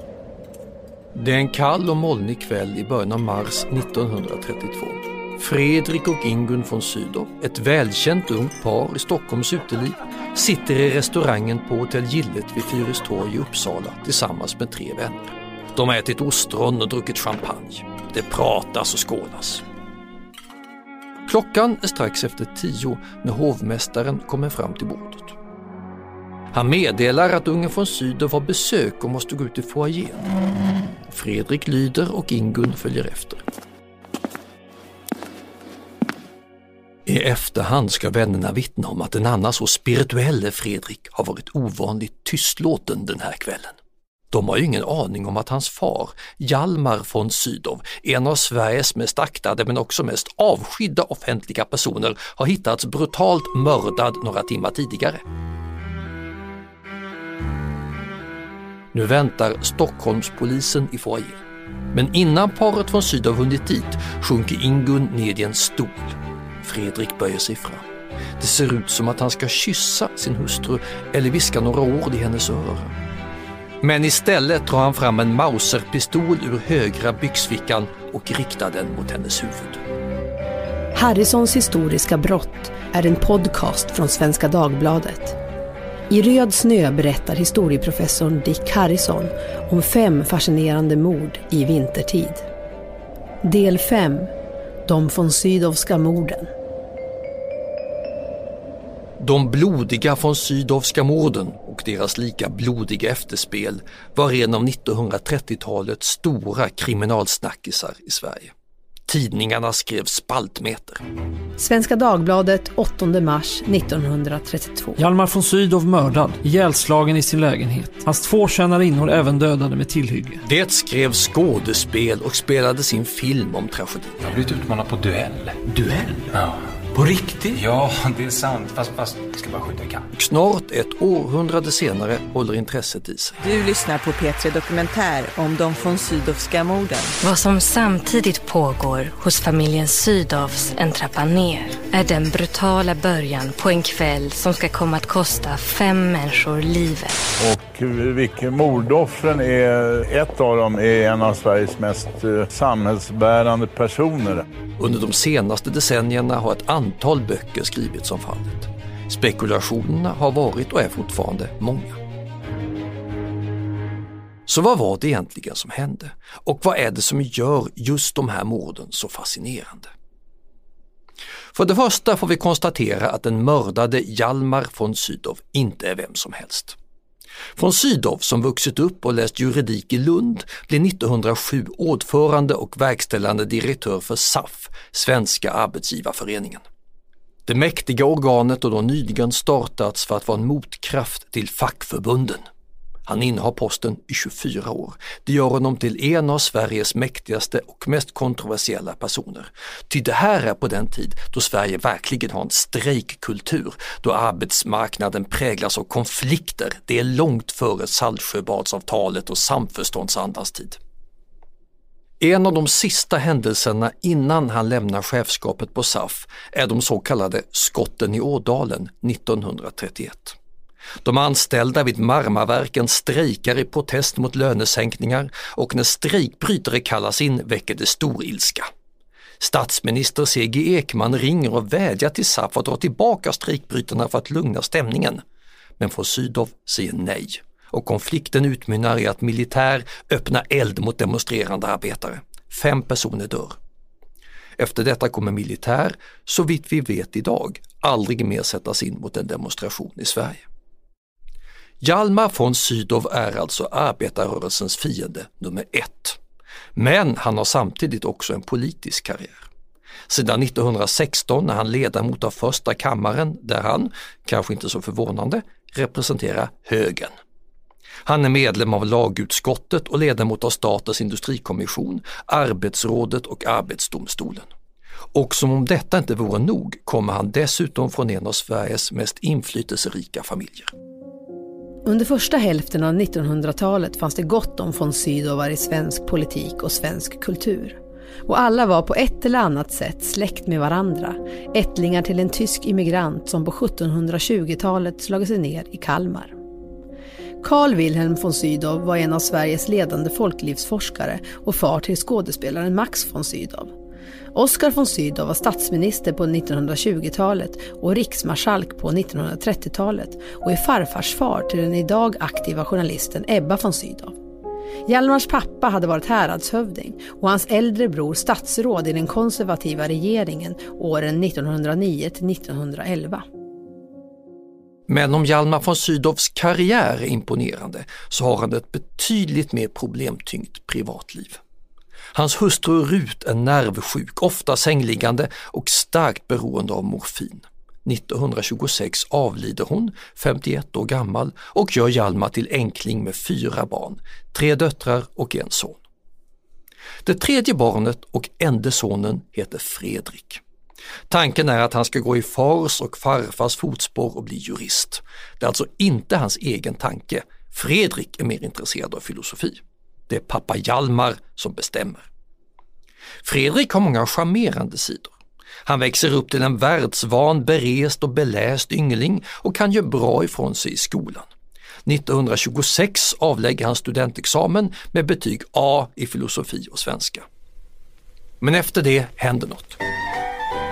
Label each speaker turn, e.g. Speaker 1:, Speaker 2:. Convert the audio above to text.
Speaker 1: Det är en kall och molnig kväll i början av mars 1932. Fredrik och Ingun von Sydow, ett välkänt ungt par i Stockholms uteliv, sitter i restaurangen på Hotell Gillet vid Fyristorg i Uppsala tillsammans med tre vänner. De har ätit ostron och druckit champagne. Det pratas och skålas. Klockan är strax efter tio när hovmästaren kommer fram till bordet. Han meddelar att ungen von Sydow har besök och måste gå ut i foajén. Fredrik lyder och Ingun följer efter. I efterhand ska vännerna vittna om att den annars så spirituelle Fredrik har varit ovanligt tystlåten den här kvällen. De har ju ingen aning om att hans far, Hjalmar von Sydow, en av Sveriges mest aktade men också mest avskydda offentliga personer, har hittats brutalt mördad några timmar tidigare. Nu väntar Stockholmspolisen i foajén. Men innan paret från syd har hunnit dit sjunker Ingun ned i en stol. Fredrik böjer sig fram. Det ser ut som att han ska kyssa sin hustru eller viska några ord i hennes öra. Men istället drar han fram en Mauserpistol ur högra byxfickan och riktar den mot hennes huvud.
Speaker 2: Harrisons historiska brott är en podcast från Svenska Dagbladet. I Röd snö berättar historieprofessorn Dick Harrison om fem fascinerande mord i vintertid. Del 5. De von Sydowska morden.
Speaker 1: De blodiga von Sydowska morden och deras lika blodiga efterspel var en av 1930-talets stora kriminalsnackisar i Sverige. Tidningarna skrev spaltmeter.
Speaker 2: Svenska Dagbladet 8 mars 1932.
Speaker 3: Hjalmar von Sydow mördad, ihjälslagen i sin lägenhet. Hans två tjänarinnor även dödade med tillhygge.
Speaker 1: Det skrev skådespel och spelades in film om tragedin.
Speaker 4: Jag har blivit utmanad på duell.
Speaker 5: Duell?
Speaker 4: Ja.
Speaker 5: På riktigt?
Speaker 4: Ja, det är sant. Fast, fast jag ska bara skjuta ikapp.
Speaker 1: Snart ett århundrade senare håller intresset i sig.
Speaker 6: Du lyssnar på P3 Dokumentär om de von Sydowska morden.
Speaker 7: Vad som samtidigt pågår hos familjen Sydows en trappa ner är den brutala början på en kväll som ska komma att kosta fem människor livet.
Speaker 8: Och vilka mordoffren är, ett av dem är en av Sveriges mest eh, samhällsbärande personer.
Speaker 1: Under de senaste decennierna har ett antal böcker skrivits om fallet. Spekulationerna har varit och är fortfarande många. Så vad var det egentligen som hände? Och vad är det som gör just de här morden så fascinerande? För det första får vi konstatera att den mördade Hjalmar von Sydow inte är vem som helst. Von Sydow som vuxit upp och läst juridik i Lund blev 1907 ordförande och verkställande direktör för SAF, Svenska Arbetsgivarföreningen. Det mäktiga organet har då nyligen startats för att vara en motkraft till fackförbunden. Han innehar posten i 24 år. Det gör honom till en av Sveriges mäktigaste och mest kontroversiella personer. Ty det här är på den tid då Sverige verkligen har en strejkkultur, då arbetsmarknaden präglas av konflikter. Det är långt före Saltsjöbadsavtalet och samförståndsandans tid. En av de sista händelserna innan han lämnar chefskapet på SAF är de så kallade skotten i Ådalen 1931. De anställda vid Marmaverken strejkar i protest mot lönesänkningar och när strejkbrytare kallas in väcker det stor ilska. Statsminister C.G. Ekman ringer och vädjar till SAF att dra tillbaka strejkbrytarna för att lugna stämningen. Men von Sydow säger nej och konflikten utmynnar i att militär öppnar eld mot demonstrerande arbetare. Fem personer dör. Efter detta kommer militär, så vitt vi vet idag, aldrig mer sättas in mot en demonstration i Sverige. Hjalmar von Sydow är alltså arbetarrörelsens fiende nummer ett. Men han har samtidigt också en politisk karriär. Sedan 1916 är han ledamot av första kammaren där han, kanske inte så förvånande, representerar högern. Han är medlem av lagutskottet och ledamot av Statens industrikommission, Arbetsrådet och Arbetsdomstolen. Och som om detta inte vore nog kommer han dessutom från en av Sveriges mest inflytelserika familjer.
Speaker 2: Under första hälften av 1900-talet fanns det gott om von Sydowar i svensk politik och svensk kultur. Och alla var på ett eller annat sätt släkt med varandra, ättlingar till en tysk immigrant som på 1720-talet slagit sig ner i Kalmar. Carl Wilhelm von Sydow var en av Sveriges ledande folklivsforskare och far till skådespelaren Max von Sydow. Oskar von Sydow var statsminister på 1920-talet och riksmarskalk på 1930-talet och är farfarsfar till den idag aktiva journalisten Ebba von Sydow. Hjalmars pappa hade varit häradshövding och hans äldre bror statsråd i den konservativa regeringen åren 1909 till 1911.
Speaker 1: Men om Hjalmar von Sydows karriär är imponerande så har han ett betydligt mer problemtyngt privatliv. Hans hustru Rut är nervsjuk, ofta sängliggande och starkt beroende av morfin. 1926 avlider hon, 51 år gammal, och gör Hjalmar till enkling med fyra barn, tre döttrar och en son. Det tredje barnet och enda sonen heter Fredrik. Tanken är att han ska gå i fars och farfars fotspår och bli jurist. Det är alltså inte hans egen tanke. Fredrik är mer intresserad av filosofi. Det är pappa Hjalmar som bestämmer. Fredrik har många charmerande sidor. Han växer upp till en världsvan, berest och beläst yngling och kan göra bra ifrån sig i skolan. 1926 avlägger han studentexamen med betyg A i filosofi och svenska. Men efter det händer något.